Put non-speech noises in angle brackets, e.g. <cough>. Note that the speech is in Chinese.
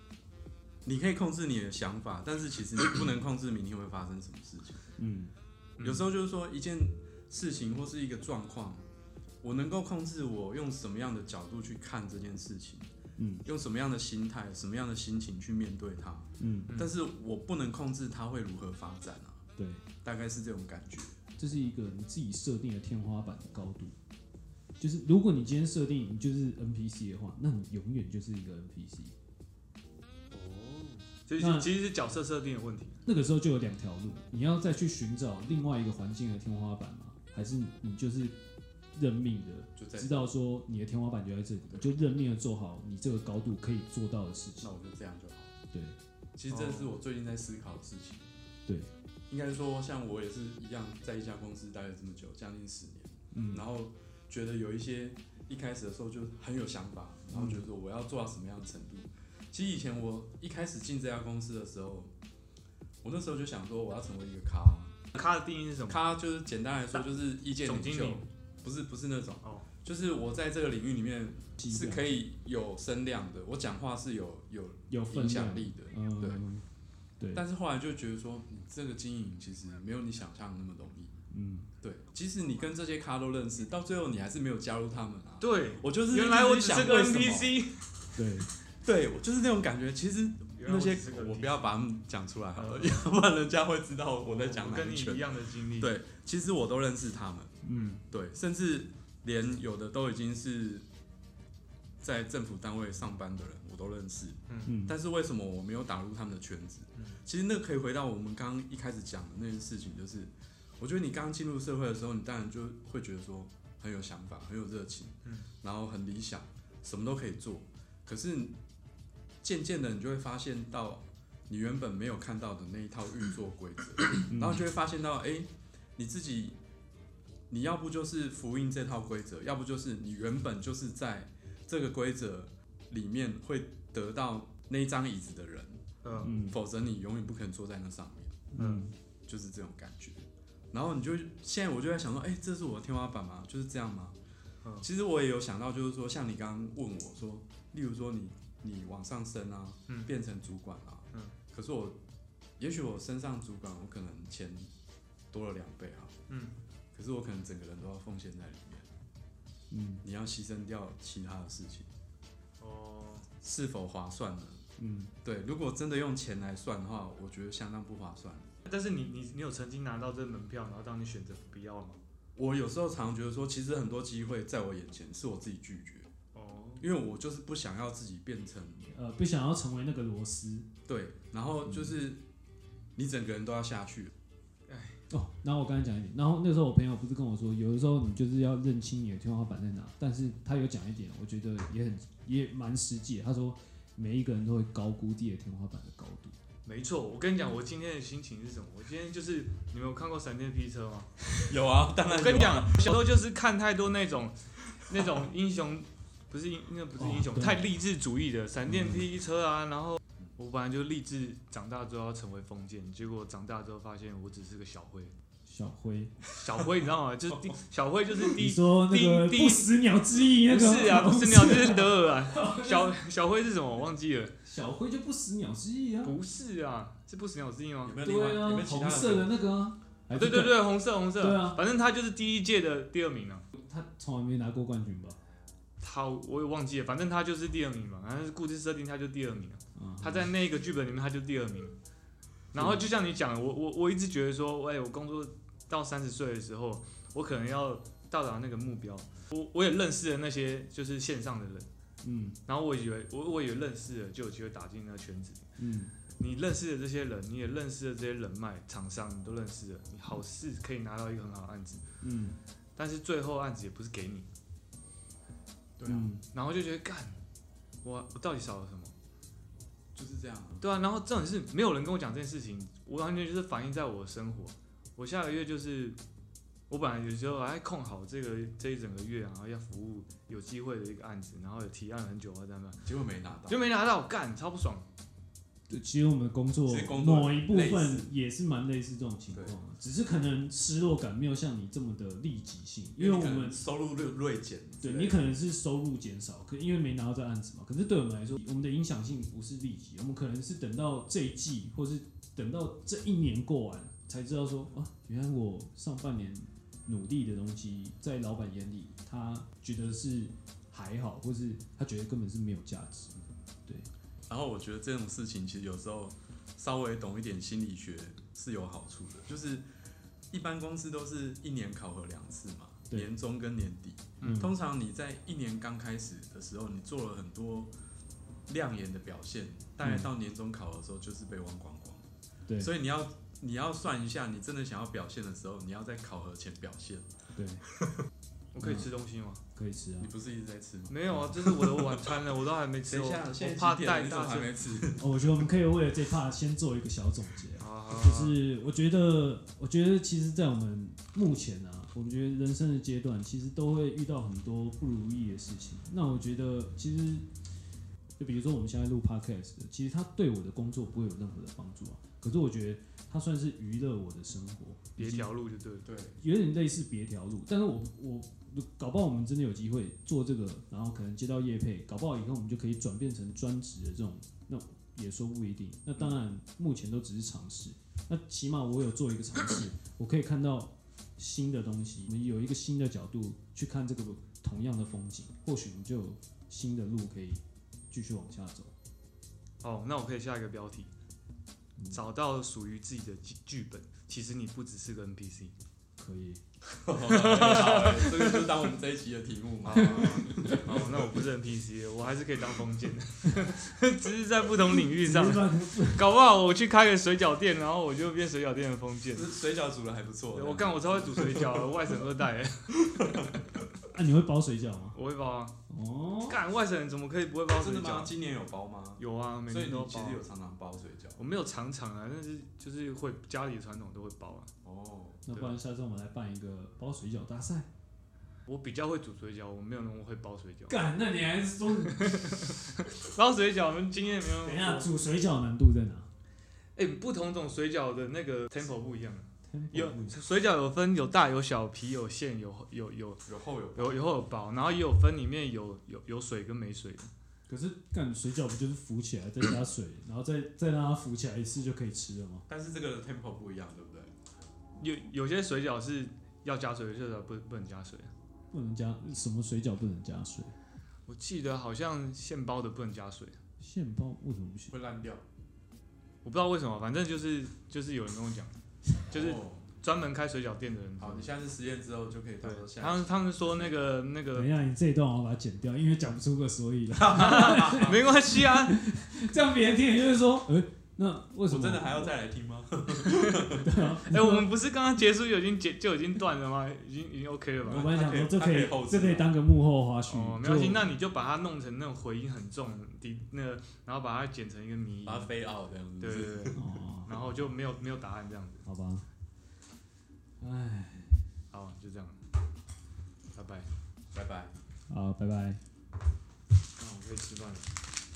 你可以控制你的想法，但是其实你不能控制明天会发生什么事情。嗯，嗯有时候就是说一件事情或是一个状况，我能够控制我用什么样的角度去看这件事情，嗯，用什么样的心态、什么样的心情去面对它，嗯，嗯但是我不能控制它会如何发展啊。对，大概是这种感觉。这是一个你自己设定的天花板的高度。就是如果你今天设定你就是 NPC 的话，那你永远就是一个 NPC。就那是其实是角色设定的问题。那个时候就有两条路，你要再去寻找另外一个环境的天花板吗？还是你就是认命的，就在知道说你的天花板就在这里，你就认命的做好你这个高度可以做到的事情那。我就这样就好。对，其实这是哦我最近在思考的事情。对，应该说像我也是一样，在一家公司待了这么久，将近十年，嗯然后觉得有一些一开始的时候就很有想法，然后觉得说我要做到什么样的程度。其实以前我一开始进这家公司的时候，我那时候就想说我要成为一个咖，咖的定义是嗯什么？咖就是简单来说就是意见总领经袖理，不是不是那种，哦就是我在这个领域里面记是得可以有声量的，我讲话是有有有分影响量，力的。对嗯，对，但是后来就觉得说，你这个经营其实没有你想象那么容易。嗯，对，即使你跟这些咖都认识，到最后你还是没有加入他们啊。对，我就是原来我只一直是想个为什么 NPC。对，对我就是那种感觉。其实原来那我些只是个 NPC 我不要把他们讲出来好了，嗯要不然人家会知道我在讲我哪跟一你圈一。样的经历。，对，其实我都认识他们，嗯，对，甚至连有的都已经是在政府单位上班的人，我都认识。嗯嗯，但是为什么我没有打入他们的圈子？嗯其实那可以回到我们刚刚一开始讲的那件事情，就是我觉得你刚进入社会的时候，你当然就会觉得说很有想法、很有热情，嗯然后很理想，什么都可以做。可是渐渐的，你就会发现到你原本没有看到的那一套运作 <coughs> 规则，嗯然后就会发现到，哎、你自己，你要不就是复印这套规则，要不就是你原本就是在这个规则里面会得到那一张椅子的人，嗯，嗯否则你永远不可能坐在那上面，嗯就是这种感觉。然后你就现在我就在想说，哎、这是我的天花板吗？就是这样吗？嗯其实我也有想到，就是说，像你刚刚问我说，例如说你你往上升啊，嗯变成主管啊，嗯可是我也许我升上主管，我可能钱多了两倍啊，嗯，可是我可能整个人都要奉献在里面，嗯你要牺牲掉其他的事情，哦，是否划算呢？嗯，对，如果真的用钱来算的话，我觉得相当不划算。但是你你你有曾经拿到这门票，然后当你选择不要吗？我有时候常觉得说，其实很多机会在我眼前，是我自己拒绝，哦，因为我就是不想要自己变成呃，不想要成为那个螺丝对，然后就是嗯你整个人都要下去，哦。然后我刚才讲一点，然后那时候我朋友不是跟我说，有的时候你就是要认清你的天花板在哪，但是他有讲一点，我觉得也很也蛮实际的。他说，每一个人都会高估自己的天花板的高度。没错，我跟你讲，我今天的心情是什么？我今天就是你们有看过《闪电霹雳车》吗？有啊，当然我有跟你讲，小时候就是看太多那种 <laughs> 那种英雄，不是英那不是英雄，哦对太励志主义的闪电霹雳车啊。然后我本来就励志，长大之后要成为封建，结果长大之后发现我只是个小灰。小辉，小灰你 <laughs> 知道吗？就是第小灰就是你 <laughs> 第一。说那个第一不死鸟之翼那不个是 <laughs> 啊，不是鸟，这是德尔啊。小小灰是什么？我忘记了。小辉就不死鸟之翼啊，不是啊，是不死鸟之翼吗有？没有另外对啊有没有，其他红色的那个啊，还对对对，红色红对色。啊，反正他就是第一届的第二名啊。他从来没拿过冠军吧？他我也忘记了，反正他就是第二名嘛。反正故事设定他就第二名啊。嗯，他在那个剧本里面他就第二名。然后就像你讲，我我我一直觉得说，哎、我工作到三十岁的时候，我可能要到达那个目标。我我也认识了那些就是线上的人，嗯然后我以为我我也认识了，就有机会打进那个圈子里。嗯，你认识的这些人，你也认识了这些人脉、厂商，你都认识了，你好事可以拿到一个很好的案子，嗯但是最后案子也不是给你，对啊，嗯，然后就觉得干，我我到底少了什么？就是这样啊。对啊，然后这种是没有人跟我讲这件事情，我完全就是反映在我的生活。我下个月就是，我本来有时候哎空好这个这一整个月，然后要服务有机会的一个案子，然后有提案很久啊，这样吧，结果没拿到就，没拿到，干超不爽。对其实我们的工作其实工作某一部类分似也是蛮类似这种情况啊，只是可能失落感没有像你这么的立即性，因为你我可能们收入锐锐减之对类的，你可能是收入减少，可因为没拿到这案子嘛。可是对我们来说，我们的影响性不是立即，我们可能是等到这一季，或是等到这一年过完，才知道说啊，原来我上半年努力的东西，在老板眼里，他觉得是还好，或是他觉得根本是没有价值。然后我觉得这种事情其实有时候稍微懂一点心理学是有好处的，就是一般公司都是一年考核两次嘛，对年终跟年底。嗯通常你在一年刚开始的时候，你做了很多亮眼的表现，大概到年终考核的时候就是被忘光光。对所以你要你要算一下，你真的想要表现的时候，你要在考核前表现。对，我可以吃东西吗？可以吃啊你。不是一直在吃吗？没有啊，这是我的晚餐了，我都还没吃，等我一下，现在我怕几点带了？大大还家。没吃。哦，我觉得我们可以为了这 part 先做一个小总结啊。好好好就是我觉得，我觉得其实，在我们目前啊，我们觉得人生的阶段，其实都会遇到很多不如意的事情。那我觉得，其实就比如说我们现在录 podcast，的其实它对我的工作不会有任何的帮助啊。可是我觉得它算是娱乐我的生活，别条路就对了。对，有点类似别条路。但是我我搞不好我们真的有机会做这个，然后可能接到业配，搞不好以后我们就可以转变成专职的这种，那也说不一定。那当然，目前都只是尝试。那起码我有做一个尝试，我可以看到新的东西，我们有一个新的角度去看这个同样的风景，或许我们就有新的路可以继续往下走。哦，那我可以下一个标题，找到属于自己的剧剧本。其实你不只是个 NPC。可以，好欸这个就当我们这一期的题目嘛。哦，那我不是 NPC，我还是可以当封建的， <laughs> 只是在不同领域上只是。乱搞不好我去开个水饺店，然后我就变水饺店的封建这。水饺煮的还不错对。我干，我超会煮水饺的，外省二代欸， <laughs> 啊，你会包水饺吗？我会包啊。哦，干外省人怎么可以不会包水真的吗？饺？今年有包吗？有啊，每所以年都你要其包实啊。有常常包水饺。我没有常常啊，但是就是会家里传统都会包啊。哦，那不然下次我们来办一个包水饺大赛。我比较会煮水饺，我没有那么会包水饺。干，那你还是说你包水饺经验没有那么多。等一下煮水饺难度在哪？哎、不同种水饺的那个 tempo 不一样啊， <laughs> 有嗯水饺有分有大有小，皮有馅有有有有厚有薄。有有厚有薄，然后也有分里面有有有水跟没水的。可是干水饺不就是浮起来再加水，然后再再让它浮起来一次就可以吃了吗？但是这个 tempo 不一样，对不对？有有些水饺是要加水，有些水饺不不能加水。不能加什么水饺不能加水，我记得好像现包的不能加水，现包为什么不行？会烂掉。我不知道为什么，反正就是就是有人跟我讲，就是哦专门开水饺店的人说。好，你下次实验之后就可以到对时候，下他一们期。他们说那个那等个一下，你这一段我要把它剪 <laughs> 掉，因为讲不出个所以来，没关系啊，这样别人听了就是说，呃、那为我什么啊真的还要再来听吗？哎、我们不是刚刚结束就已经结就已经断了吗？已经已经 OK 了 <laughs> 我吧？本来想说这它可以以它可以后置这可以当个幕后花絮哦，，没就关系，那你就把它弄成那种回音很重的低那个，然后把它剪成一个迷音把它飞 out 这样子。对对 <laughs> 对，哦，然后就没有没有答案这样子。好吧，哎，好，就这样，拜拜。拜拜。好，拜拜。那我可以吃饭了，